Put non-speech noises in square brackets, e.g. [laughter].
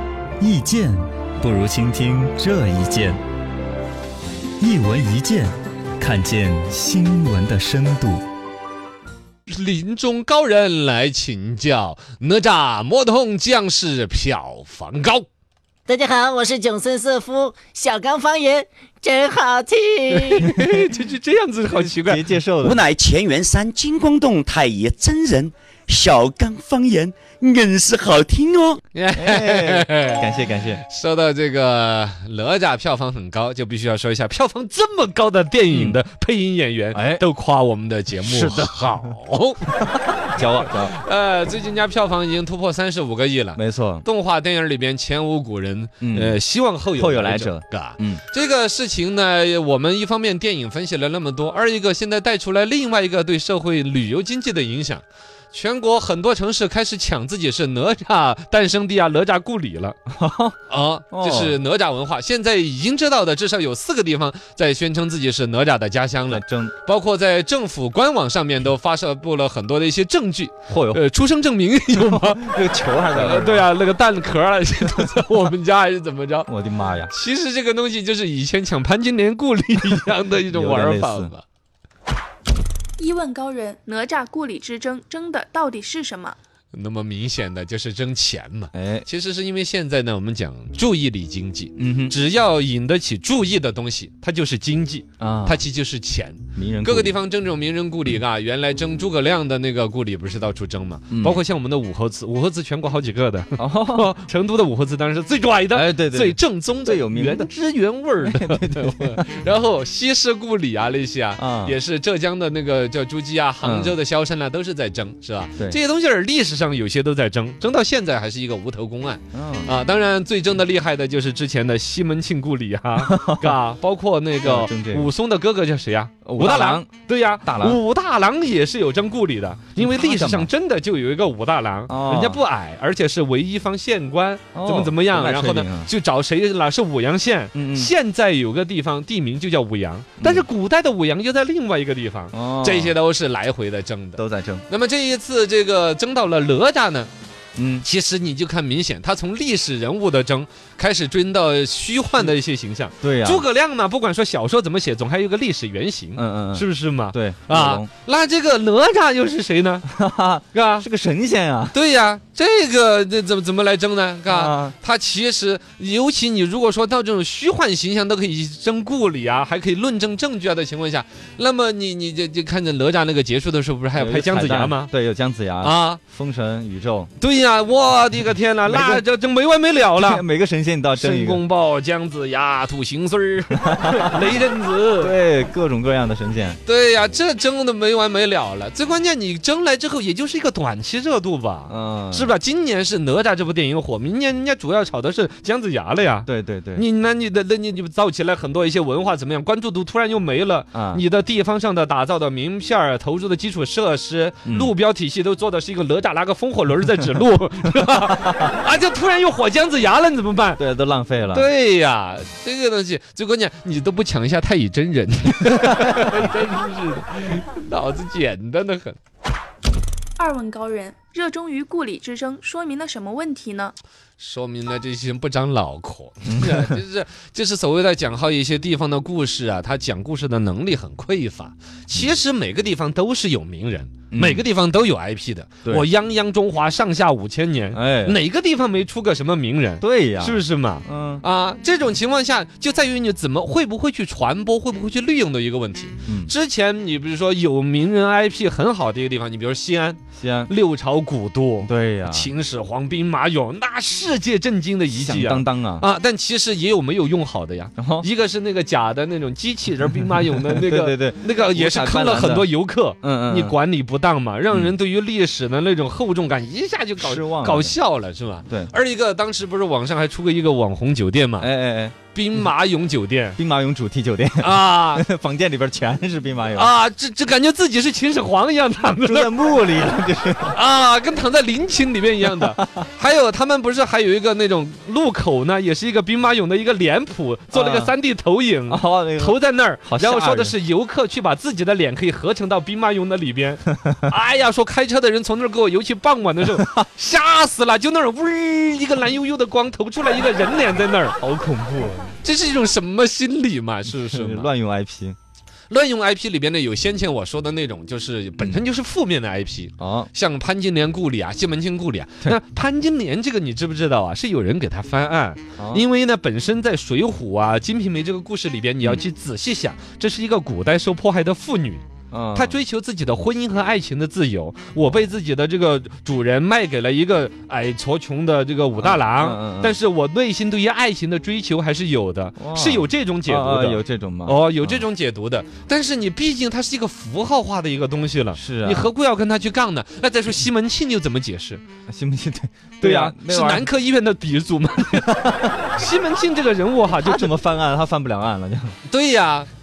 意见不如倾听这一见。一闻一见，看见新闻的深度。林中高人来请教，哪吒魔童降世票房高。大家好，我是囧森瑟夫，小刚方言真好听。这这这样子好奇怪。接受吾乃乾元山金光洞太乙真人，小刚方言硬是好听哦。哎感谢感谢。说到这个哪吒票房很高，就必须要说一下票房这么高的电影的配音演员，嗯哎都夸我们的节目是的 [laughs] 好。骄傲骄傲，呃，最近家票房已经突破三十五个亿了。没错。动画电影里边前无古人，嗯呃，希望后有后有来者者，嘎。嗯这个事情呢，我们一方面电影分析了那么多，二一个现在带出来另外一个对社会旅游经济的影响。全国很多城市开始抢自己是哪吒诞生地啊、哪吒故里 [laughs] 了啊，这是哪吒文化。现在已经知道的至少有四个地方在宣称自己是哪吒的家乡了，争包括在政府官网上面都发射布了很多的一些证据，或有呃，出生证明有吗？这个球还在呃， [laughs] 对啊，那个蛋壳啊，都在 [laughs] 我们家还是怎么着？我的妈呀！其实这个东西就是以前抢潘金莲故里一样的一种玩法 [laughs] 有点类吧。一问高人，哪吒故里之争争的到底是什么？那么明显的就是争钱嘛。哎，其实是因为现在呢，我们讲注意力经济，嗯只要引得起注意的东西，它就是经济，哼啊，它其实就是钱。名人各个故里地方争这种名人故里啊，原来争诸葛亮的那个故里不是到处争嘛嗯？哦包括像我们的武侯祠，武侯祠全国好几个的， [laughs] 成都的武侯祠当然是最拽的，哎对对对最正宗的、最有名的哎原汁原味儿的。 [laughs] 对然后西施故里啊那些啊啊，嗯也是浙江的那个叫诸暨啊，杭州的萧山啊，都是在争，是吧？对这些东西儿历史上有些都在争，争到现在还是一个无头公案嗯啊。当然，最争的厉害的就是之前的西门庆故里 [laughs] 啊，啊，包括那个争这个武松的哥哥叫谁啊呀？武大郎，对呀，大郎武大郎也是有争故 [laughs] 里的，因为历史他干嘛上真的就有一个武大郎哦，人家不矮，而且是为一方县官，哦怎么怎么样，不赖然后水平啊呢就找谁哪是武阳县嗯，嗯现在有个地方地名就叫武阳，但是古代的武阳又在另外一个地方，哦这些都是来回的争的。都在争，那么这一次这个争到了哪吒呢，嗯，其实你就看明显，他从历史人物的争开始追到虚幻的一些形象。对呀，诸葛亮呢，不管说小说怎么写，总还有一个历史原型嗯，嗯嗯，是不是嘛？对啊 [laughs] 卧龙，那这个哪吒又是谁呢？哈哈，是吧？是个神仙啊，对呀，这个这怎么怎么来争呢？是吧？啊，他其实，尤其你如果说到这种虚幻形象都可以争故里啊，还可以论证证据啊的情况下，那么你你这就看着哪吒那个结束的时候，不是还要有拍一个姜子彩牙蛋吗？哎对，有姜子牙，啊，封神宇宙，对呀，我的个天呐，每个。那这这没完没了 [laughs] 了每个神仙你都要争一 [laughs] 申个，公豹、姜子牙、土行孙儿、 [laughs] 雷震子，对，各种各样的神仙，对呀，这争的没完没了了。最关键，你争来之后，也就是一个短期热度吧。嗯，是吧？今年是哪吒这部电影火，明年人家主要炒的是姜子牙了呀。对对对，你那你的那你就造起来很多一些文化怎么样？关注度突然又没了。啊，你的地方上的打造的名片儿、投入的基础设施、嗯路标体系都做的是一个哪吒拿个风火轮儿在指路， [laughs] 是吧？啊，就突然又火姜子牙了，你怎么办？对，啊都浪费了，，对呀，这个东西最关键，你都不抢一下太乙 [laughs] 真人，真是的，脑子简单的很。二问高人，热衷于故里之争，说明了什么问题呢？说明了这些人不长脑壳，嗯 [laughs] 就是就是所谓的讲好一些地方的故事啊，他讲故事的能力很匮乏。其实每个地方都是有名人，嗯每个地方都有 IP 的。对我泱泱中华上下五千年，哎，哪个地方没出个什么名人？对呀，是不是？是嘛？嗯啊，这种情况下就在于你怎么会不会去传播，会不会去利用的一个问题。嗯，之前你比如说有名人 IP 很好的一个地方，你比如西安西安，六朝古都，对啊呀，秦始皇兵马俑，那世界震惊的遗响迹啊当！当啊，啊，但其实也有没有用好的呀。然后一个是那个假的那种机器人兵马俑的那 [laughs] 对对个，对，那个也是坑了很多游客。嗯嗯，你嗯管理不当嘛，让人对于历史的那种厚重感一下就搞失望了搞笑了，是吧？对二一个，当时不是网上还出过一个网红酒店嘛？哎哎哎，兵马俑酒 [laughs] 店兵马俑主题酒店，啊房间里边全是兵马俑，啊，这这感觉自己是秦始皇一样躺 [laughs] 在住那在儿墓里了，就是啊，跟躺在陵寝里面一 [laughs] 样的。还有他们不是还有一个那种路口呢，也是一个兵马俑的一个脸谱，做了一个啊三 D 投影。哦，那个投在那儿好，然后吓说的人是游客去把自己的脸可以合成到兵马俑的里 [laughs] 边。哎呀，说开车的人从那儿给我，尤其傍晚的时候， [laughs] 吓死了，就那种呜一个蓝悠悠的光投出来一个人脸在那儿，好恐怖，这是一种什么心理嘛？是啊不是嘛？乱用 IP 乱用 IP 里边的有先前我说的那种，就是本嗯身就是负面的 IP。哦，像潘金莲故里啊，西门庆故里啊，对那潘金莲这个你知不知道啊？是有人给他翻案，哦因为呢，本身在《水浒》啊、《金瓶梅》这个故事里边，你要去仔细想，这是一个古代受迫害的妇女，嗯她追求自己的婚姻和爱情的自由。我被自己的这个主人卖给了一个矮矬穷的这个武大嗯嗯嗯郎嗯，但是我内心对于爱情的追求还是有的，哇是有这种解啊读啊的。有这种吗？哦，有这种解读的，但是你毕竟它是一个符号化的一个东西了，是啊你何苦要跟他去杠呢？那再说西门庆又怎么解释？行不行？对啊呀呀，，啊是南科医院的鼻祖嘛。西门庆这个人物哈，就就这么翻案，他翻不了案了，就 [laughs] 对呀，